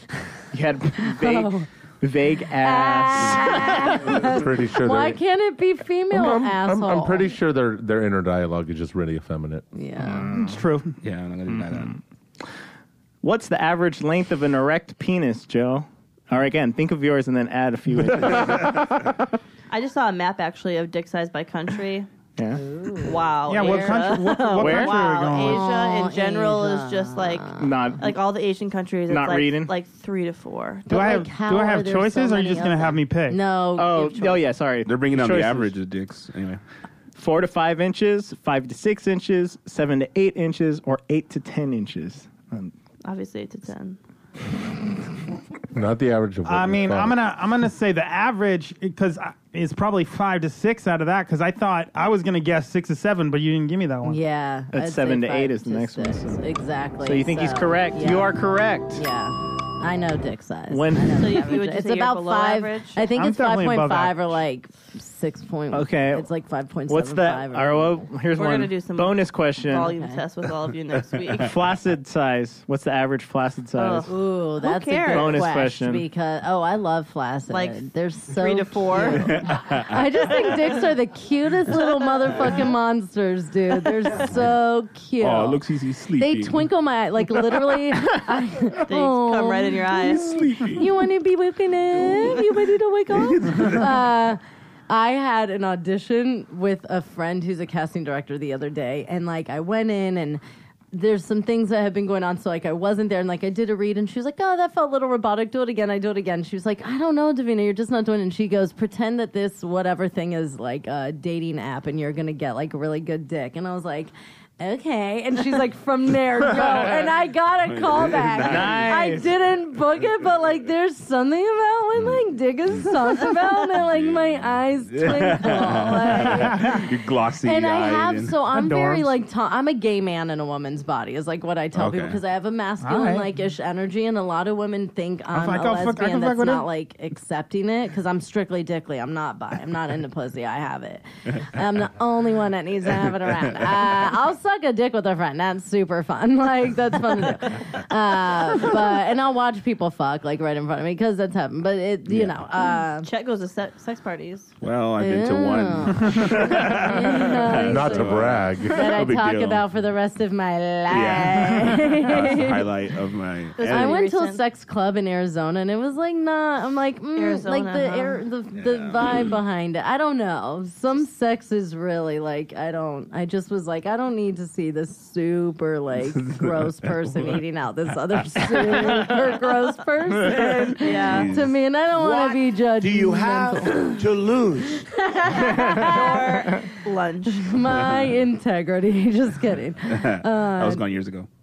You had vague, Oh. vague Ah. ass. I'm pretty sure. Why they're- can't it be female I'm, I'm, asshole? I'm pretty sure their their inner dialogue is just really effeminate. Yeah. It's true. Yeah, I'm not gonna deny that. What's the average length of an erect penis, Joe? Or again, think of yours and then add a few inches. I just saw a map actually of dick size by country. Yeah. Wow. Yeah, what Asia. country? What, what Where? country are we going? with? Wow, Asia Oh, in general Asia. is just like Not like all the Asian countries. It's Not like, reading? Like three to four. Do But, I like, have how do I are have there choices, so or are you many just gonna of have them? me pick? No. Oh, give oh choice. yeah, sorry. They're bringing down Choices. the average of dicks anyway. four to five inches, five to six inches, seven to eight inches, or eight to ten inches. Um, Obviously, it's a ten. Not the average of. What I we mean, thought. I'm gonna I'm gonna say the average because it's probably five to six out of that because I thought I was gonna guess six to seven, but you didn't give me that one. Yeah. That's I'd seven say to eight five is the next one, six. so- Exactly. so you think he's so, correct? yeah. You are correct. Yeah, I know dick size. When- I know So you- average. would you it's say you're about below five. average? I think I'm it's five definitely point above five or like six point. Okay. it's like five point seven What's five. that? Or, well, here's We're one gonna do some bonus question. Volume Okay. test with all of you next week. Flaccid size. What's the average flaccid size? Ugh. Ooh, that's a cares? good Bonus quest question. because oh, I love flaccid. Like Like they're so Three to four. cute. I just think dicks are the cutest little motherfucking monsters, dude. They're so cute. Oh, it looks easy sleeping. They twinkle my eye, like literally. I, They come right in your eyes. Sleeping. You want to be woken up? You ready to wake up? Uh, I had an audition with a friend who's a casting director the other day, and like I went in and. There's some things that have been going on, so like I wasn't there, and like I did a read, and she was like, "Oh, that felt a little robotic. Do it again. I do it again." She was like, "I don't know, Davina, you're just not doing." it. And she goes, "Pretend that this whatever thing is like a dating app, and you're gonna get like a really good dick." And I was like, "Okay." And she's like, "From there, go." And I got a call back. I Nice. didn't book it, but like there's something about when like dick is soft about and like my eyes twinkle. Like, You're glossy. and I have so I'm very Adorms. like i I'm a gay man in a woman's body is like what I tell people Okay. because I have a masculine Alright. like ish energy and a lot of women think I'm like, a I'll fuck- I lesbian can fuck that's with not it. like accepting it because I'm strictly dickly I'm not bi I'm not into pussy I have it I'm the only one that needs to have it around uh, I'll suck a dick with a friend that's super fun like that's fun to do uh, but and I'll watch people fuck like right in front of me because that's happened but it you Yeah. know uh, Chet goes to se- sex parties. well, I've been to one. yeah. Not to So, uh, brag. that I No big talk deal. about for the rest of my life. Yeah. That's the highlight of my. I Pretty went to a recent. sex club in Arizona and it was like nah. I'm like mm, Arizona, like the huh? air, the the Yeah. vibe behind it. I don't know. Some sex is really like I don't. I just was like I don't need to see this super like gross person eating out this other super gross person. Yeah. To me, and I don't want to be judged. Do you have to lose? Or lunch. my integrity? Just kidding. I was gone years ago.